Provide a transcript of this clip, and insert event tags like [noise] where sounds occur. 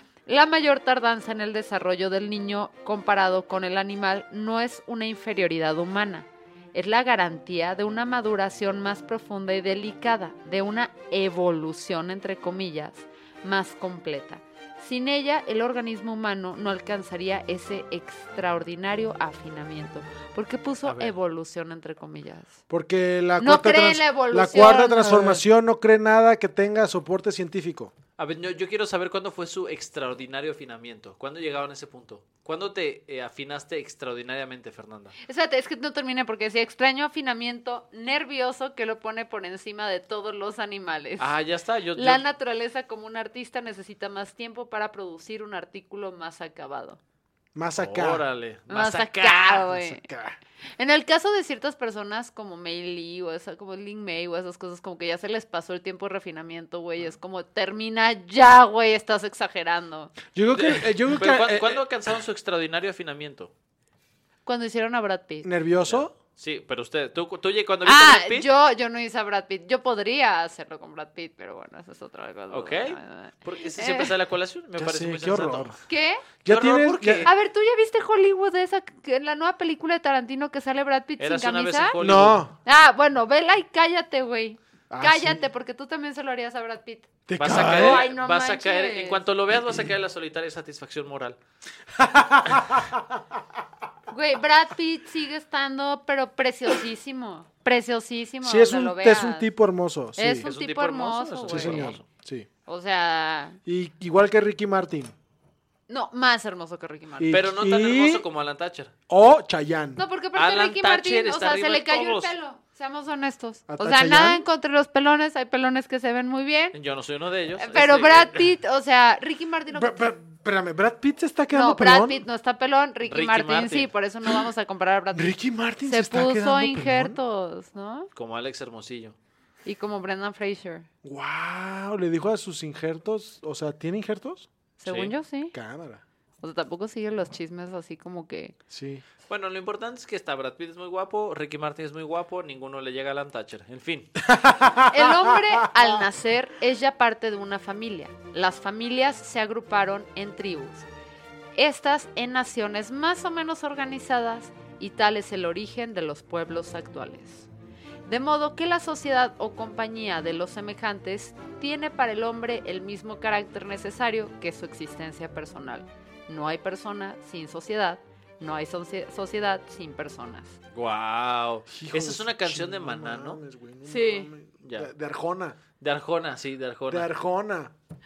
La mayor tardanza en el desarrollo del niño comparado con el animal no es una inferioridad humana, es la garantía de una maduración más profunda y delicada, de una evolución, entre comillas, más completa. Sin ella, el organismo humano no alcanzaría ese extraordinario afinamiento. ¿Por qué A puso ver. evolución, entre comillas? Porque la, No cuarta, cree en trans- la la evolución, cuarta güey. transformación no cree nada que tenga soporte científico. A ver, yo, yo quiero saber cuándo fue su extraordinario afinamiento. ¿Cuándo llegaron a ese punto? ¿Cuándo te eh, afinaste extraordinariamente, Fernanda? Espérate, es que no terminé porque decía extraño afinamiento nervioso que lo pone por encima de todos los animales. Ah, ya está. Yo, yo- La naturaleza como un artista necesita más tiempo para producir un artículo más acabado. Más acá. Órale. Más Más acá, acá. Ah, güey. Más acá. En el caso de ciertas personas como Mei Lee o esa, como Lin Mei o esas cosas, como que ya se les pasó el tiempo de refinamiento, güey. Es como, termina ya, güey, estás exagerando. Yo creo que. eh, Yo creo Pero, que, ¿cuán- eh, ¿Cuándo alcanzaron su extraordinario afinamiento? Cuando hicieron a Brad Pitt. ¿Nervioso? Sí, pero usted, tú, tú oye, cuando viste Ah, Brad Pitt? yo, yo no hice a Brad Pitt. Yo podría hacerlo con Brad Pitt, pero bueno, eso es otra cosa. Ok. Porque ese siempre Eh. sale a colación. Me Ya parece sé, muy qué sensato. horror. ¿Qué? Qué Ah, Ya horror, tienes. porque- ya- A ver, ¿tú ya viste Hollywood esa, que- la nueva película de Tarantino que sale Brad Pitt Eras sin una vez en camisa? Hollywood. No. Ah, bueno, vela y cállate, güey. Ah, cállate, sí. porque tú también se lo harías a Brad Pitt. Te Vas a cae. caer, Ay, no vas a caer. En manches. cuanto lo veas, vas a caer en la solitaria satisfacción moral. Güey, Brad Pitt sigue estando, pero preciosísimo. Preciosísimo. Sí, es donde un, lo es un veas. tipo hermoso. Sí, Es Es un tipo tipo hermoso. hermoso, es sí un güey. señor. tipo hermoso. Sí. O sea, Y, igual que Ricky Martin. no, más hermoso que Ricky Martin. Y- Pero no tan y- hermoso como Alan Thatcher. O Chayanne. No, porque aparte Alan Ricky Thatcher Martin, o está sea, arriba se de le cayó todos. el pelo. Seamos honestos. O ¿A- a sea, nada Chayanne? en contra de los pelones. Hay pelones que se ven muy bien. Yo no soy uno de ellos. Pero Este, Brad Pitt, o sea, Ricky Martin... Bra- bra- espérame, ¿Brad Pitt se está quedando No, Brad pelón? Pitt no está pelón, Ricky, Ricky Martin, Martin. sí, por eso no vamos a comparar a Brad Pitt. Ricky Martin se, se está puso quedando injertos, ¿no? Como Alex Hermosillo. Y como Brendan Fraser. Wow, le dijo a sus injertos, o sea, ¿tiene injertos? Según Sí. yo, sí. Cámara. O sea, tampoco siguen los chismes así como que... Sí. Bueno, lo importante es que está Brad Pitt es muy guapo, Ricky Martin es muy guapo, ninguno le llega a Alan Thatcher. [laughs] En fin. El hombre, al nacer, es ya parte de una familia. Las familias se agruparon en tribus. Estas en naciones más o menos organizadas y tal es el origen de los pueblos actuales. De modo que la sociedad o compañía de los semejantes tiene para el hombre el mismo carácter necesario que su existencia personal. No hay persona sin sociedad, No hay socie- sociedad sin personas. Wow. Hijo Esa es su una canción de chingada Maná, ¿no? mames, güey, no Sí. mames. Ya. De, de Arjona. De Arjona, sí, de Arjona. De Arjona.